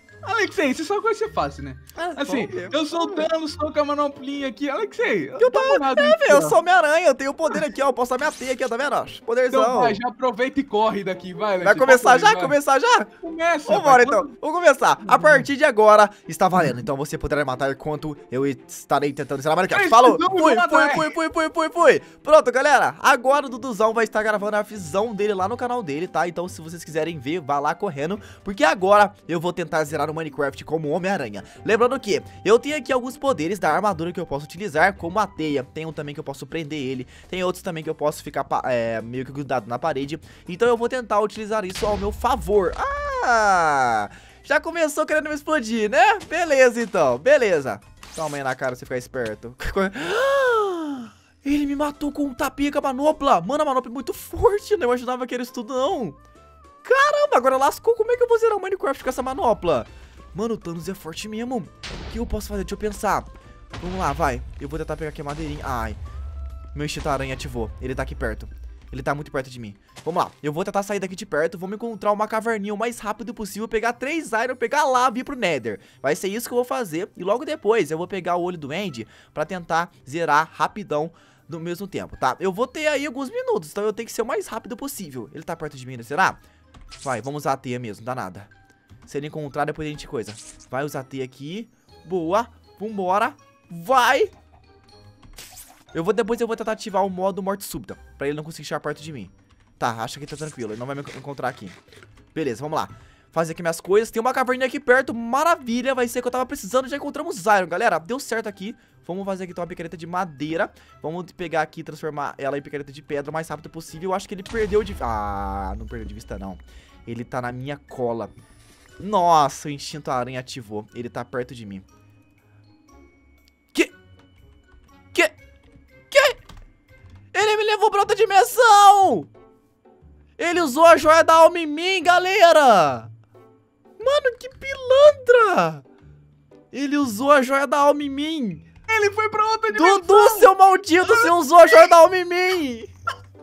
Alexei, isso é só você faz, né? Ah, assim, eu sou o Thanos, tô com a manoplinha aqui. Alexei, eu, eu tô nada. É, velho, eu sou Homem-Aranha, eu tenho o poder aqui, ó. Eu posso dar minha teia aqui, ó, tá vendo? Poderzão. Então vai, já aproveita e corre daqui, vai, Alexei. Vai começar já? Vai. Começar já? Começa. Vambora, então. Vamos começar. A partir de agora, está valendo. Então você poderá matar enquanto eu estarei tentando zerar Minecraft. Falou. Fui, fui, fui, fui, fui, fui, fui. Pronto, galera. Agora o Duduzão vai estar gravando a visão dele lá no canal dele, tá? Então se vocês quiserem ver, vá lá correndo. Porque agora eu vou tentar zerar o Minecraft como Homem-Aranha. Lembrando que eu tenho aqui alguns poderes da armadura que eu posso utilizar, como a teia. Tem um também que eu posso prender ele. Tem outros também que eu posso ficar é, meio que grudado na parede. Então eu vou tentar utilizar isso ao meu favor. Ah! Já começou querendo me explodir, né? Beleza, então. Beleza. Toma aí na cara, você ficar esperto. Ele me matou com um tapinha com a manopla. Mano, a manopla é muito forte. Eu não imaginava que era isso tudo, não. Caramba, agora lascou. Como é que eu vou zerar o Minecraft com essa manopla? Mano, o Thanos é forte mesmo. O que eu posso fazer? Deixa eu pensar. Vamos lá, vai. Eu vou tentar pegar aqui a madeirinha. Ai. Meu instinto aranha ativou. Ele tá aqui perto. Ele tá muito perto de mim. Vamos lá. Eu vou tentar sair daqui de perto. Vamos encontrar uma caverninha o mais rápido possível. Pegar três iron, pegar lava e ir pro nether. Vai ser isso que eu vou fazer. E logo depois eu vou pegar o olho do Andy pra tentar zerar rapidão no mesmo tempo, tá? Eu vou ter aí alguns minutos, então eu tenho que ser o mais rápido possível. Ele tá perto de mim, será? Vai, vamos usar a teia mesmo, dá nada. Se ele encontrar, depois a gente coisa. Vai usar T aqui. Boa. Vambora. Vai. Eu vou, depois eu vou tentar ativar o modo morte súbita. Pra ele não conseguir chegar perto de mim. Tá, acho que tá tranquilo. Ele não vai me encontrar aqui. Beleza, vamos lá. Fazer aqui minhas coisas. Tem uma caverninha aqui perto. Maravilha. Vai ser que eu tava precisando. Já encontramos Iron, galera. Deu certo aqui. Vamos fazer aqui então uma picareta de madeira. Vamos pegar aqui e transformar ela em picareta de pedra o mais rápido possível. Eu acho que ele perdeu de... Ah, não perdeu de vista, não. Ele tá na minha cola. Nossa, o instinto aranha ativou. Ele tá perto de mim. Que? Que? Que? Ele me levou pra outra dimensão! Ele usou a joia da alma em mim, galera! Mano, que pilantra! Ele usou a joia da alma em mim! Ele foi pra outra dimensão! Dudu, seu maldito, você usou a joia da alma em mim!